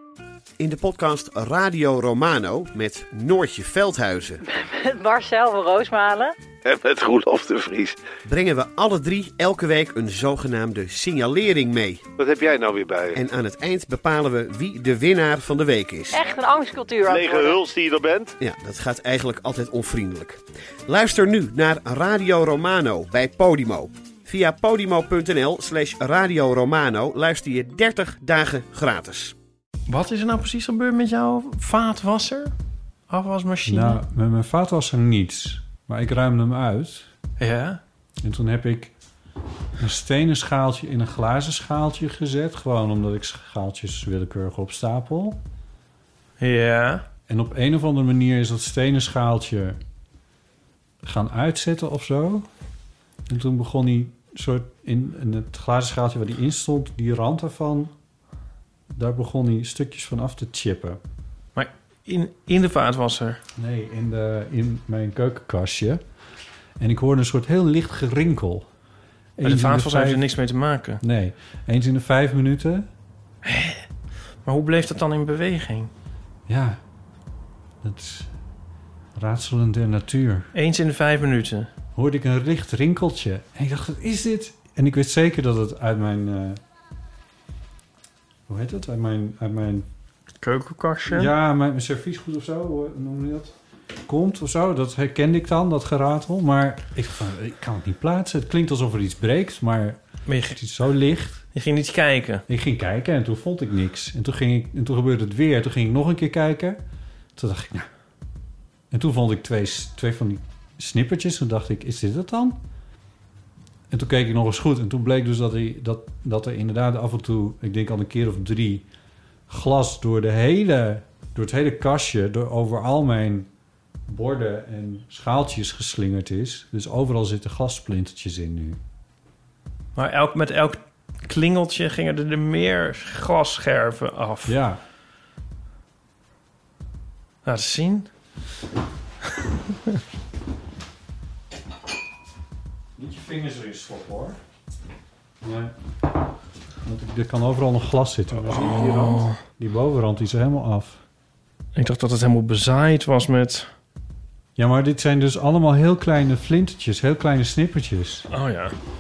In de podcast Radio Romano met Noortje Veldhuizen Met Marcel van Roosmalen. En met Roelof de Vries. brengen we alle drie elke week een zogenaamde signalering mee. Wat heb jij nou weer bij je? En aan het eind bepalen we wie de winnaar van de week is. Echt een angstcultuur. aan het Lege worden. huls die je er bent? Ja, dat gaat eigenlijk altijd onvriendelijk. Luister nu naar Radio Romano bij Podimo. Via podimo.nl slash Radio Romano luister je 30 dagen gratis. Wat is er nou precies gebeurd met jouw vaatwasser? Afwasmachine? Nou, met mijn vaatwasser niets. Maar ik ruimde hem uit. Ja. En toen heb ik een stenen schaaltje in een glazen schaaltje gezet. Gewoon omdat ik schaaltjes willekeurig opstapel. Ja. En op een of andere manier is dat stenen schaaltje gaan uitzetten of zo. En toen begon die soort in, in het glazen schaaltje waar die in stond, die rand daarvan, daar begon hij stukjes van af te chippen. Maar in, in de vaatwasser. Nee, in, de, in mijn keukenkastje. En ik hoorde een soort heel licht gerinkel. Maar de Eens in de vaatwasser heeft er vijf- niks mee te maken. Nee, eens in de vijf minuten. Maar hoe bleef dat dan in beweging? Ja, dat is raadselen der natuur. Eens in de vijf minuten. Hoorde ik een licht rinkeltje. En ik dacht, wat is dit? En ik wist zeker dat het uit mijn... eh, hoe heet het? Uit mijn... Uit mijn Keukenkastje? ja, mijn, mijn serviesgoed of zo. Hoe noem je dat? Komt of zo. Dat herkende ik dan, dat geratel. Maar ik, dacht van, ik kan het niet plaatsen. Het klinkt alsof er iets breekt, maar Maar je, het g- is zo licht. je ging niet kijken. Ik ging kijken en toen vond ik niks. En toen, ging ik, en toen gebeurde het weer. Toen ging ik nog een keer kijken. Toen dacht ik, nou. En toen vond ik twee, s- twee van die snippertjes. Toen dacht ik, is dit het dan? En toen keek ik nog eens goed. En toen bleek dus dat, hij, dat, dat er inderdaad af en toe, ik denk al een keer of drie, glas door, de hele, door het hele kastje, door over al mijn borden en schaaltjes geslingerd is. Dus overal zitten glassplintertjes in nu. Maar elk, met elk klingeltje gingen er de meer glasscherven af. Ja. Laat eens zien. Niet je vingers erin stoppen hoor. Nee. Want er kan overal nog glas zitten. Oh. Maar zie je die rand? Die bovenrand die is er helemaal af. Ik dacht dat het helemaal bezaaid was met... Ja, maar dit zijn dus allemaal heel kleine flintertjes, heel kleine snippertjes. Oh ja.